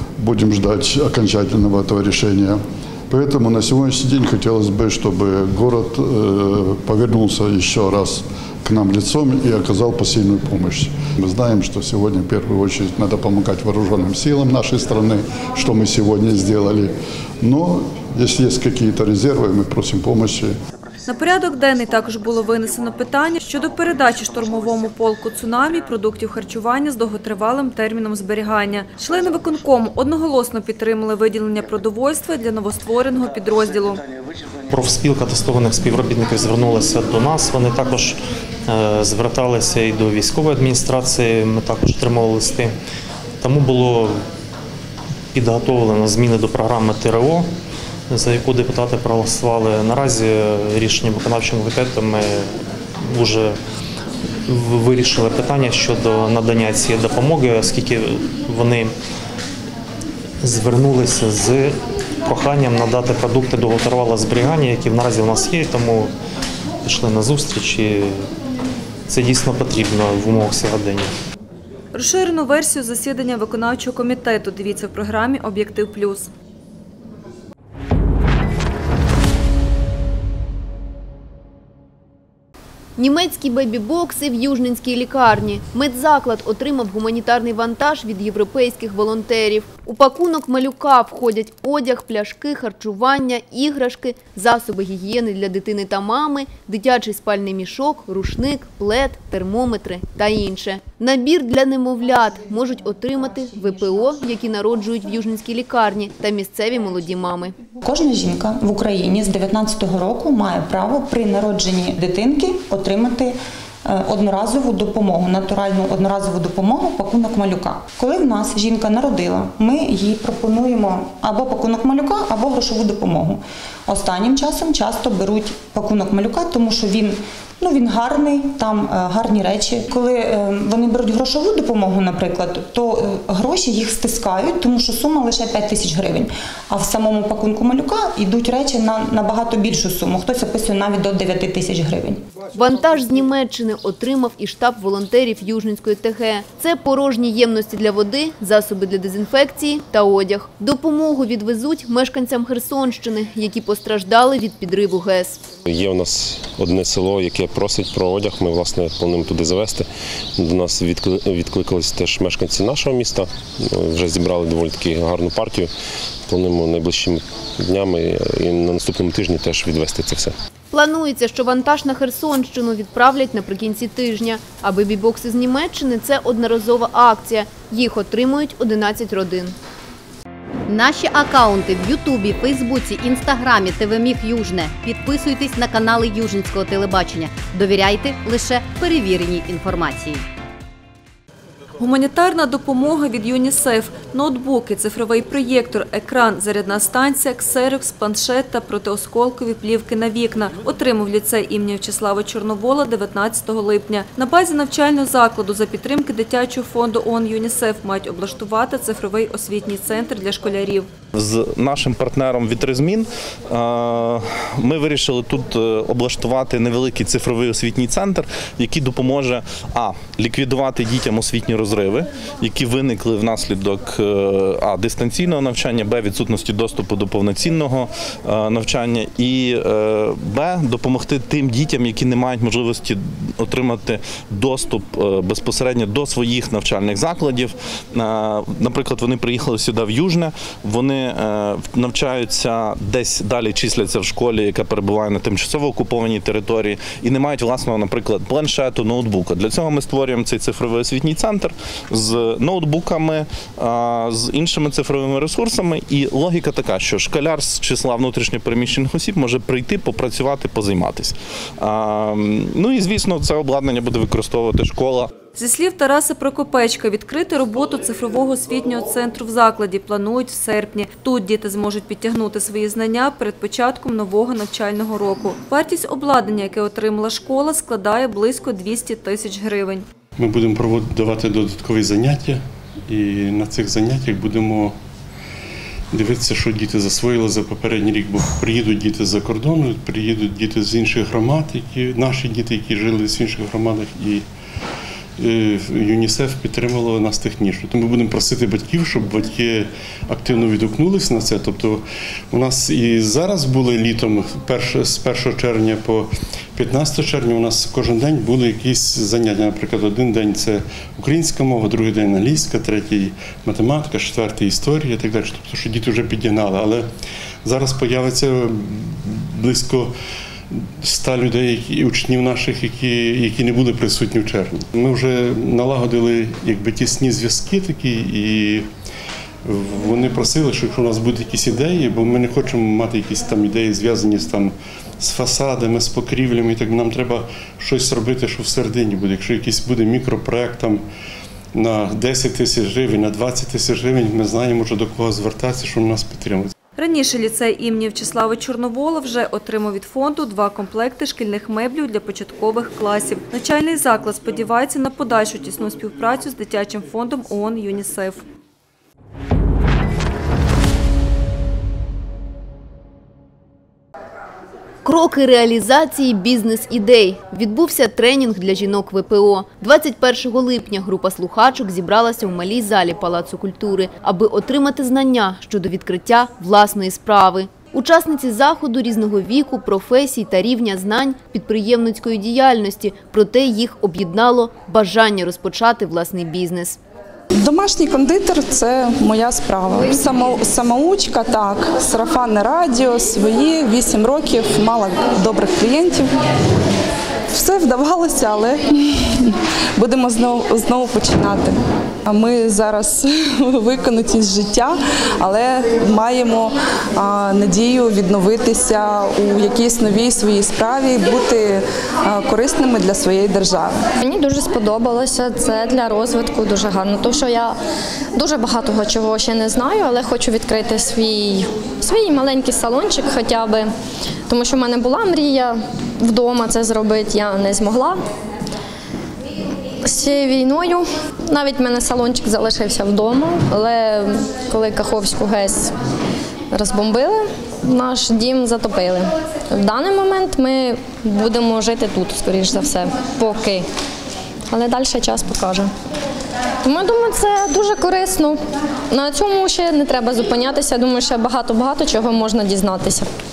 Будем ждать окончательного этого решения. Поэтому на сегодняшний день хотелось бы, чтобы город э, повернулся еще раз к нам лицом и оказал посильную помощь. Мы знаем, что сегодня в первую очередь надо помогать вооруженным силам нашей страны, что мы сегодня сделали. Но если есть какие-то резервы, мы просим помощи. На порядок денний також було винесено питання щодо передачі штурмовому полку цунамі продуктів харчування з довготривалим терміном зберігання. Члени виконкому одноголосно підтримали виділення продовольства для новоствореного підрозділу. Профспілка тестованих співробітників звернулася до нас. Вони також зверталися і до військової адміністрації. Ми також отримали листи. Тому було підготовлено зміни до програми ТРО, за яку депутати проголосували. Наразі рішенням виконавчого комітету ми вже вирішили питання щодо надання цієї допомоги, оскільки вони звернулися з проханням надати продукти довготривалого зберігання, які наразі у нас є, тому пішли на зустріч і це дійсно потрібно в умовах сьогодення. Розширену версію засідання виконавчого комітету дивіться в програмі «Об'єктив плюс». Німецькі бебі-бокси в Южненській лікарні. Медзаклад отримав гуманітарний вантаж від європейських волонтерів. У пакунок малюка входять одяг, пляшки, харчування, іграшки, засоби гігієни для дитини та мами, дитячий спальний мішок, рушник, плед, термометри та інше. Набір для немовлят можуть отримати ВПО, які народжують в Южненській лікарні, та місцеві молоді мами. Кожна жінка в Україні з 19-го року має право при народженні дитинки отримати одноразову допомогу, натуральну одноразову допомогу пакунок малюка. Коли в нас жінка народила, ми їй пропонуємо або пакунок малюка, або грошову допомогу. Останнім часом часто беруть пакунок малюка, тому що він Ну він гарний, там е, гарні речі. Коли е, вони беруть грошову допомогу, наприклад, то е, гроші їх стискають, тому що сума лише 5 тисяч гривень. А в самому пакунку малюка йдуть речі на набагато більшу суму. Хтось описує навіть до 9 тисяч гривень. Вантаж з Німеччини отримав і штаб волонтерів Южненської ТГ. Це порожні ємності для води, засоби для дезінфекції та одяг. Допомогу відвезуть мешканцям Херсонщини, які постраждали від підриву ГЕС. Є у нас одне село, яке просить про одяг. Ми власне плануємо туди завести. До нас відкли- відкликались теж мешканці нашого міста. Вже зібрали доволі таки гарну партію. Плануємо найближчими днями і на наступному тижні теж відвести це все. Планується, що вантаж на Херсонщину відправлять наприкінці тижня. А бебі-бокси з Німеччини – це одноразова акція. Їх отримують 11 родин. Наші акаунти в Ютубі, Фейсбуці, Інстаграмі, ТВМіг Южне. Підписуйтесь на канали Южницького телебачення. Довіряйте лише перевіреній інформації. Гуманітарна допомога від ЮНІСЕФ, ноутбуки, цифровий проєктор, екран, зарядна станція, ксерокс, планшет та протиосколкові плівки на вікна отримав ліцей імені В'ячеслава Чорновола 19 липня. На базі навчального закладу за підтримки дитячого фонду ООН ЮНІСЕФ мають облаштувати цифровий освітній центр для школярів. З нашим партнером Вітризмін е, ми вирішили тут е, облаштувати невеликий цифровий освітній центр, який допоможе а ліквідувати дітям освітні розриви, які виникли внаслідок е, а дистанційного навчання, б відсутності доступу до повноцінного е, навчання, і е, б допомогти тим дітям, які не мають можливості отримати доступ безпосередньо до своїх навчальних закладів. Наприклад, вони приїхали сюди в Южне, вони навчаються десь далі числяться в школі, яка перебуває на тимчасово окупованій території, і не мають власного, наприклад, планшету, ноутбука. Для цього ми створюємо цей цифровий освітній центр з ноутбуками, з іншими цифровими ресурсами. І логіка така, що школяр з числа внутрішньопереміщених осіб може прийти, попрацювати, позайматися. Ну і звісно, це обладнання буде використовувати школа. Зі слів Тараса Прокопечка, відкрити роботу цифрового освітнього центру в закладі планують в серпні. Тут діти зможуть підтягнути свої знання перед початком нового навчального року. Вартість обладнання, яке отримала школа, складає близько 200 тисяч гривень. Ми будемо проводити додаткові заняття, і на цих заняттях будемо дивитися, що діти засвоїли за попередній рік, бо приїдуть діти з-за кордону, приїдуть діти з інших громад, які наші діти, які жили в інших громадах, і е, ЮНІСЕФ підтримало нас технічно. Тому ми будемо просити батьків, щоб батьки активно відгукнулися на це. Тобто у нас і зараз були літом, з 1 червня по 15 червня, у нас кожен день були якісь заняття. Наприклад, один день це українська мова, другий день англійська, третій математика, четвертий історія і так далі. Тобто, що діти вже підігнали. Але зараз появиться близько 100 людей, які учнів наших, які, які не були присутні в червні. Ми вже налагодили якби тісні зв'язки такі, і вони просили, що якщо у нас будуть якісь ідеї, бо ми не хочемо мати якісь там ідеї, зв'язані з там. З фасадами, з покрівлями, так нам треба щось робити, що всередині буде. Якщо якийсь буде мікропроект там на 10 тисяч гривень, на 20 тисяч гривень, ми знаємо, що до кого звертатися, що нас підтримують. Раніше ліцей імені В'ячеслава Чорновола вже отримав від фонду два комплекти шкільних меблів для початкових класів. Навчальний заклад сподівається на подальшу тісну співпрацю з дитячим фондом ООН ЮНІСЕФ. Кроки реалізації бізнес-ідей. Відбувся тренінг для жінок ВПО. 21 липня група слухачок зібралася в малій залі Палацу культури, аби отримати знання щодо відкриття власної справи. Учасниці заходу різного віку, професій та рівня знань підприємницької діяльності, проте їх об'єднало бажання розпочати власний бізнес. Домашній кондитер це моя справа. Само, самоучка, так, сарафанне радіо, свої 8 років, мала добрих клієнтів. Все вдавалося, але будемо знову, знову починати. Ми зараз виконуті з життя, але маємо надію відновитися у якійсь новій своїй справі, бути корисними для своєї держави. Мені дуже сподобалося це для розвитку дуже гарно. Тому що я дуже багато чого ще не знаю, але хочу відкрити свій, свій маленький салончик, хоча б Тому що в мене була мрія вдома це зробити, я не змогла. З цією війною навіть в мене салончик залишився вдома, але коли Каховську ГЕС розбомбили, наш дім затопили. В даний момент ми будемо жити тут, скоріш за все, поки. Але далі час покаже. Тому я думаю, це дуже корисно. На цьому ще не треба зупинятися. Думаю, ще багато-багато чого можна дізнатися.